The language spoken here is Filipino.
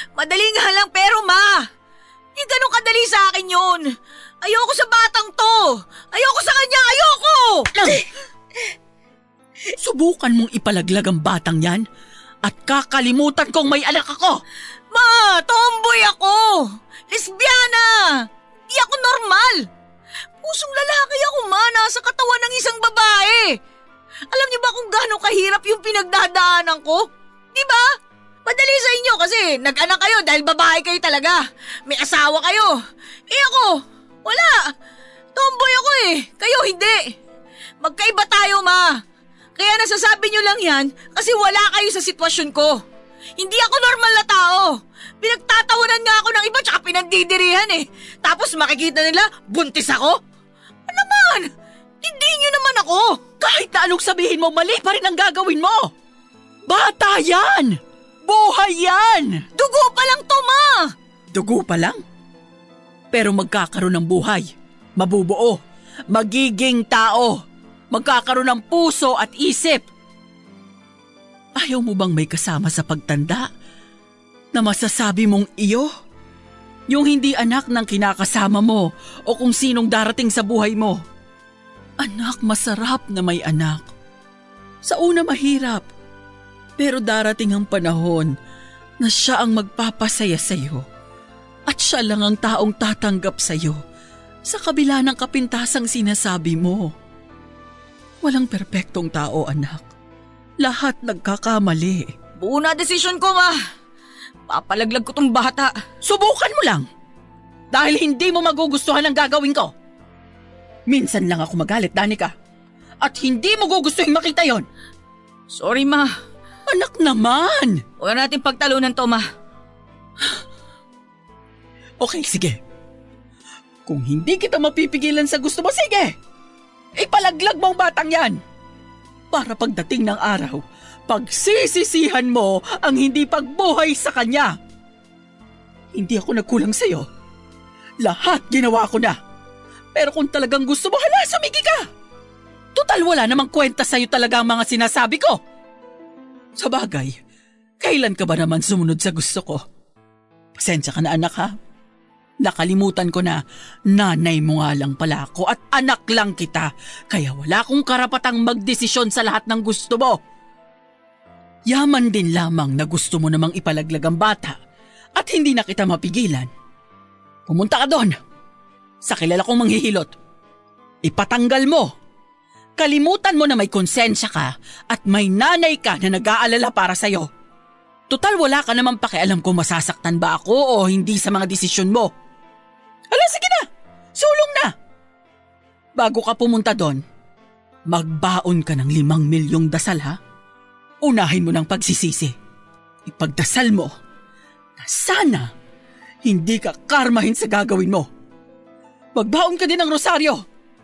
Madaling nga lang pero ma, hindi ganun kadali sa akin yun. Ayoko sa batang to. Ayoko sa kanya, ayoko! Subukan mong ipalaglag ang batang yan at kakalimutan kong may anak ako. Ma, tomboy ako. Lesbiana. Di ako normal. Pusong lalaki ako, ma, nasa katawan ng isang babae. Alam niyo ba kung gaano kahirap yung pinagdadaanan ko? Di ba? Madali sa inyo kasi nag-anak kayo dahil babae kayo talaga. May asawa kayo. Eh ako, wala. Tomboy ako eh. Kayo hindi. Magkaiba tayo, ma. Kaya nasasabi niyo lang yan kasi wala kayo sa sitwasyon ko. Hindi ako normal na tao. Pinagtatawanan nga ako ng iba tsaka pinandidirihan eh. Tapos makikita nila, buntis ako? Ano naman? Hindi niyo naman ako. Kahit na anong sabihin mo, mali pa rin ang gagawin mo. Bata yan! Buhay yan! Dugo pa lang to, ma! Dugo pa lang? Pero magkakaroon ng buhay. Mabubuo. Magiging tao. Magkakaroon ng puso at isip. Ayaw mo bang may kasama sa pagtanda? Na masasabi mong iyo? Yung hindi anak ng kinakasama mo o kung sinong darating sa buhay mo. Anak, masarap na may anak. Sa una mahirap. Pero darating ang panahon na siya ang magpapasaya sa iyo. At siya lang ang taong tatanggap sa iyo sa kabila ng kapintasang sinasabi mo. Walang perpektong tao, anak. Lahat nagkakamali. Buo na desisyon ko, ma. Papalaglag ko tong bata. Subukan mo lang. Dahil hindi mo magugustuhan ang gagawin ko. Minsan lang ako magalit, Danica. At hindi mo gugustuhin makita yon. Sorry, ma. Anak naman! Huwag natin pagtalunan to, ma. Okay, sige. Kung hindi kita mapipigilan sa gusto mo, sige! Ipalaglag mo ang batang yan! Para pagdating ng araw, pagsisisihan mo ang hindi pagbuhay sa kanya. Hindi ako nagkulang sa'yo. Lahat ginawa ko na. Pero kung talagang gusto mo, hala, sumigi ka! Total wala namang kwenta sa'yo talaga ang mga sinasabi ko. Sa bagay, kailan ka ba naman sumunod sa gusto ko? Pasensya ka na anak ha. Nakalimutan ko na nanay mo nga lang pala ako at anak lang kita kaya wala akong karapatang magdesisyon sa lahat ng gusto mo. Yaman din lamang na gusto mo namang ipalaglag ang bata at hindi na kita mapigilan. Pumunta ka doon sa kilala kong manghihilot. Ipatanggal mo. Kalimutan mo na may konsensya ka at may nanay ka na nag-aalala para sa'yo. Total wala ka naman pakialam kung masasaktan ba ako o hindi sa mga desisyon mo. Hala, sige na! Sulong na! Bago ka pumunta doon, magbaon ka ng limang milyong dasal ha? Unahin mo ng pagsisisi. Ipagdasal mo na sana hindi ka karmahin sa gagawin mo. Magbaon ka din ng rosaryo